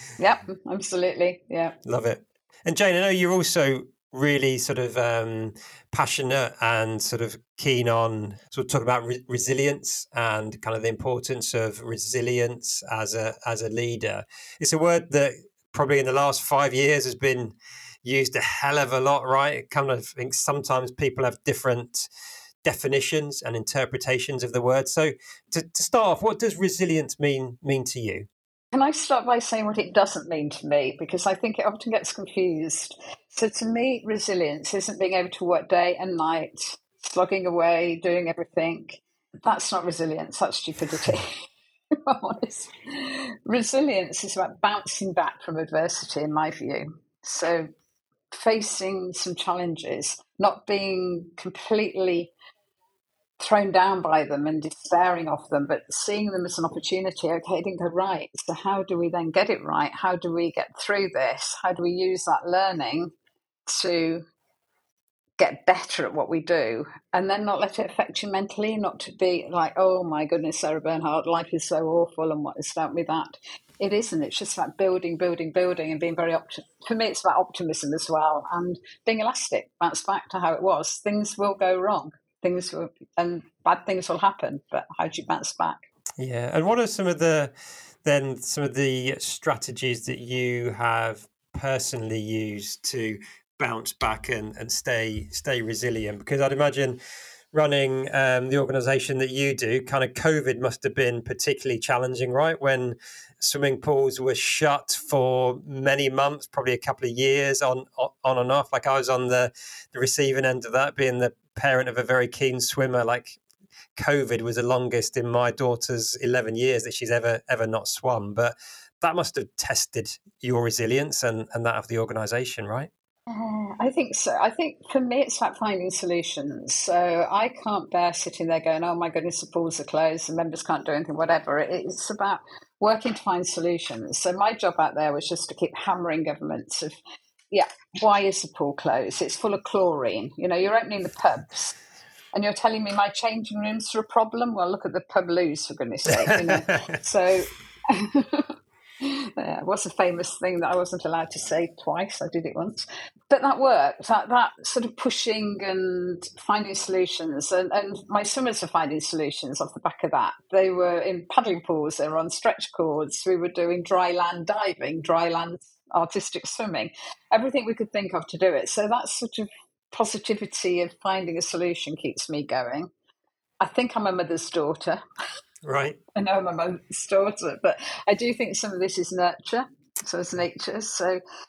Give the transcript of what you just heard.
Yep, absolutely. Yeah, love it. And Jane, I know you're also really sort of um, passionate and sort of keen on sort of talk about re- resilience and kind of the importance of resilience as a as a leader. It's a word that probably in the last five years has been used a hell of a lot, right? Kind of think sometimes people have different definitions and interpretations of the word. So, to, to start off, what does resilience mean mean to you? Can I start by saying what it doesn't mean to me? Because I think it often gets confused. So, to me, resilience isn't being able to work day and night, slogging away, doing everything. That's not resilience, that's stupidity. Honest. Resilience is about bouncing back from adversity, in my view. So, facing some challenges, not being completely thrown down by them and despairing of them, but seeing them as an opportunity. Okay, it didn't go right. So, how do we then get it right? How do we get through this? How do we use that learning to get better at what we do and then not let it affect you mentally? Not to be like, oh my goodness, Sarah Bernhardt, life is so awful and what is about with that? It isn't. It's just about building, building, building and being very optimistic. For me, it's about optimism as well and being elastic, bounce back to how it was. Things will go wrong things will, and bad things will happen. But how do you bounce back? Yeah, and what are some of the then some of the strategies that you have personally used to bounce back and, and stay stay resilient? Because I'd imagine running um, the organization that you do, kind of COVID must have been particularly challenging, right? When swimming pools were shut for many months, probably a couple of years on on and off. Like I was on the the receiving end of that, being the parent of a very keen swimmer. Like COVID was the longest in my daughter's 11 years that she's ever ever not swum. But that must have tested your resilience and, and that of the organisation, right? Uh, I think so. I think for me, it's like finding solutions. So I can't bear sitting there going, "Oh my goodness, the pools are closed, the members can't do anything, whatever." It's about working to find solutions. So my job out there was just to keep hammering governments of, yeah, why is the pool closed? It's full of chlorine. You know, you're opening the pubs and you're telling me my changing rooms are a problem. Well, look at the pub loos for goodness sake. You know? so. yeah, what's a famous thing that I wasn't allowed to say twice? I did it once, but that worked. That that sort of pushing and finding solutions, and, and my swimmers are finding solutions off the back of that. They were in paddling pools, they were on stretch cords. We were doing dry land diving, dry land artistic swimming, everything we could think of to do it. So that sort of positivity of finding a solution keeps me going. I think I'm a mother's daughter. Right. I know I'm a mother's daughter, but I do think some of this is nurture, so it's nature. So